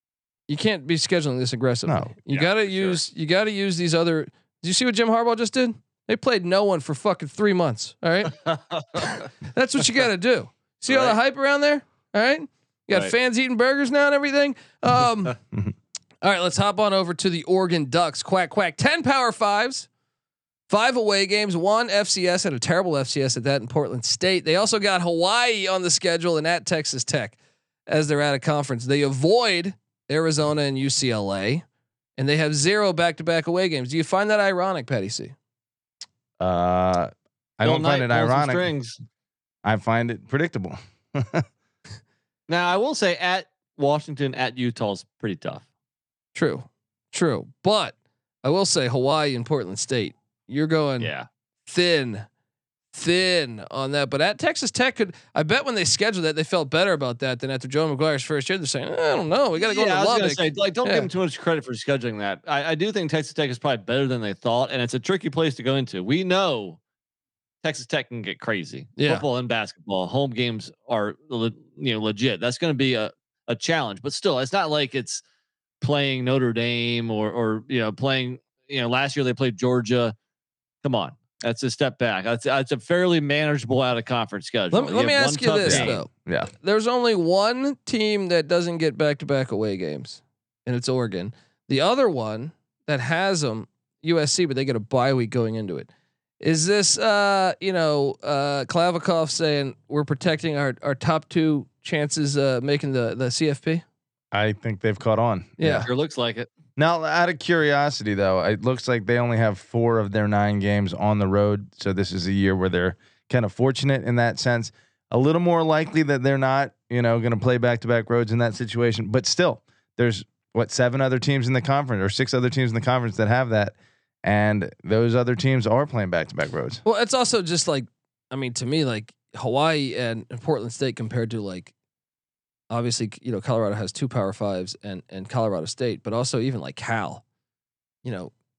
you can't be scheduling this aggressively. No. You Yeah, got to for sure. use you got to use these other Did you see what Jim Harbaugh just did? They played no one for fucking 3 months, all right? That's what you got to do. See all the Right. hype around there? All right? You got Right. fans eating burgers now and everything. Um All right, let's hop on over to the Oregon Ducks. Quack quack. 10 power 5s. 5 away games, 1 FCS and a terrible FCS at that in Portland State. They also got Hawaii on the schedule and at Texas Tech as they're at a conference. They avoid Arizona and UCLA and they have zero back-to-back away games. Do you find that ironic, Patty C? Uh I Bill don't Knight find it pulling some ironic. Strings. I find it predictable. Now I will say at Washington at Utah's pretty tough. True. True. But I will say Hawaii and Portland State, you're going Yeah. thin, thin on that. But at Texas Tech could I bet when they scheduled that they felt better about that than after Joe McGuire's first year. They're saying, "Eh, I don't know, we gotta go to yeah, I was gonna Lubbock. say, like, don't Yeah. give them too much credit for scheduling that. I, I do think Texas Tech is probably better than they thought, and it's a tricky place to go into. We know Texas Tech can get crazy. Yeah. Football and basketball, home games are le- you know legit. That's going to be a a challenge, but still, it's not like it's playing Notre Dame or or you know playing you know last year they played Georgia. Come on, that's a step back. That's that's a fairly manageable out of conference schedule. Let me, You let have me one ask you tough this game. though. yeah. There's only one team that doesn't get back to back away games, and it's Oregon. The other one that has them, USC, but they get a bye week going into it. Is this, uh, you know, uh, Klavikov saying we're protecting our, our top two chances uh, making the, the CFP? I think they've caught on. Yeah. Sure looks like it. Now, out of curiosity though, it looks like they only have 4 of their 9 games on the road, so this is a year where they're kind of fortunate in that sense. A little more likely that they're not, you know, going to play back-to-back roads in that situation, but still there's what seven other teams in the conference or six other teams in the conference that have that, and those other teams are playing back to back roads. Well, it's also just like, I mean, to me, like Hawaii and and Portland State compared to like, obviously, you know, Colorado has two Power Fives and and Colorado State, but also even like Cal, you know,